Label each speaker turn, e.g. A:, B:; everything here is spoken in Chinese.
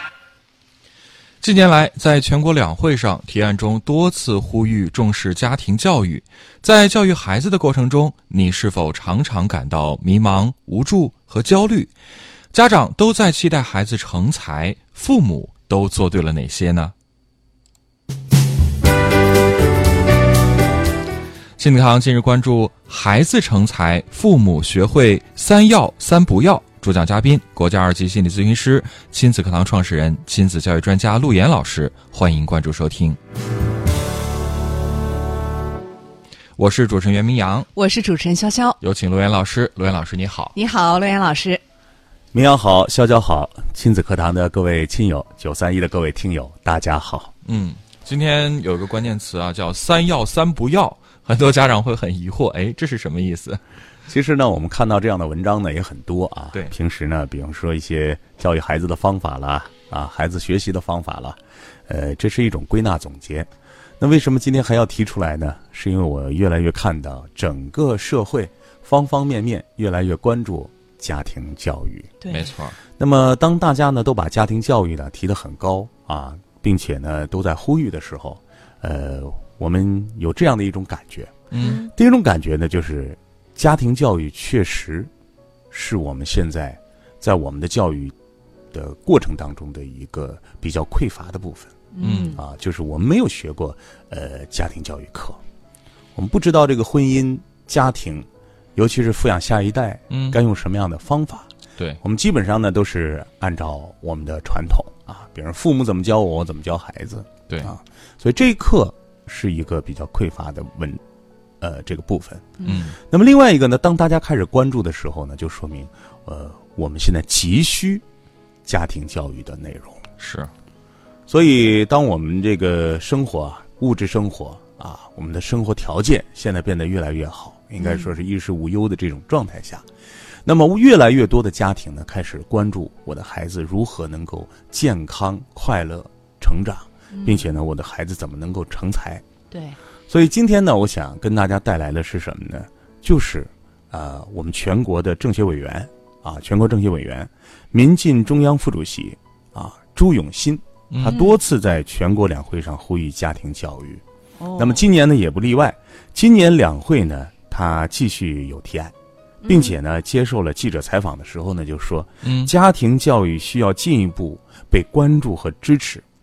A: 近年来，在全国两会上，提案中多次呼吁重视家庭教育。在教育孩子的过程中，你是否常常感到迷茫、无助和焦虑？家长都在期待孩子成才，父母都做对了哪些呢？亲子堂近日关注孩子成才，父母学会三要三不要。主讲嘉宾：国家二级心理咨询师、亲子课堂创始人、亲子教育专家陆岩老师。欢迎关注收听。我是主持人袁明阳，
B: 我是主持人潇潇。
A: 有请陆岩老师。陆岩老师，你好。
B: 你好，陆岩老师。
C: 明阳好，潇潇好，亲子课堂的各位亲友，九三一的各位听友，大家好。
A: 嗯，今天有个关键词啊，叫“三要三不要”。很多家长会很疑惑，哎，这是什么意思？
C: 其实呢，我们看到这样的文章呢也很多啊。
A: 对，
C: 平时呢，比方说一些教育孩子的方法啦，啊，孩子学习的方法啦，呃，这是一种归纳总结。那为什么今天还要提出来呢？是因为我越来越看到整个社会方方面面越来越关注家庭教育。
B: 对，
A: 没错。
C: 那么当大家呢都把家庭教育呢提得很高啊，并且呢都在呼吁的时候，呃。我们有这样的一种感觉，
A: 嗯，
C: 第一种感觉呢，就是家庭教育确实是我们现在在我们的教育的过程当中的一个比较匮乏的部分，
A: 嗯。
C: 啊，就是我们没有学过呃家庭教育课，我们不知道这个婚姻家庭，尤其是抚养下一代，
A: 嗯，
C: 该用什么样的方法？
A: 对，
C: 我们基本上呢都是按照我们的传统。啊，比如父母怎么教我，我怎么教孩子，
A: 对。
C: 啊，所以这一课。是一个比较匮乏的文，呃，这个部分。
A: 嗯，
C: 那么另外一个呢，当大家开始关注的时候呢，就说明，呃，我们现在急需家庭教育的内容。
A: 是，
C: 所以当我们这个生活啊，物质生活啊，我们的生活条件现在变得越来越好，应该说是衣食无忧的这种状态下，那么越来越多的家庭呢，开始关注我的孩子如何能够健康快乐成长。并且呢，我的孩子怎么能够成才？
B: 对，
C: 所以今天呢，我想跟大家带来的是什么呢？就是啊，我们全国的政协委员啊，全国政协委员、民进中央副主席啊，朱永新，他多次在全国两会上呼吁家庭教育。
B: 哦，
C: 那么今年呢，也不例外。今年两会呢，他继续有提案，并且呢，接受了记者采访的时候呢，就说，
A: 嗯，
C: 家庭教育需要进一步被关注和支持。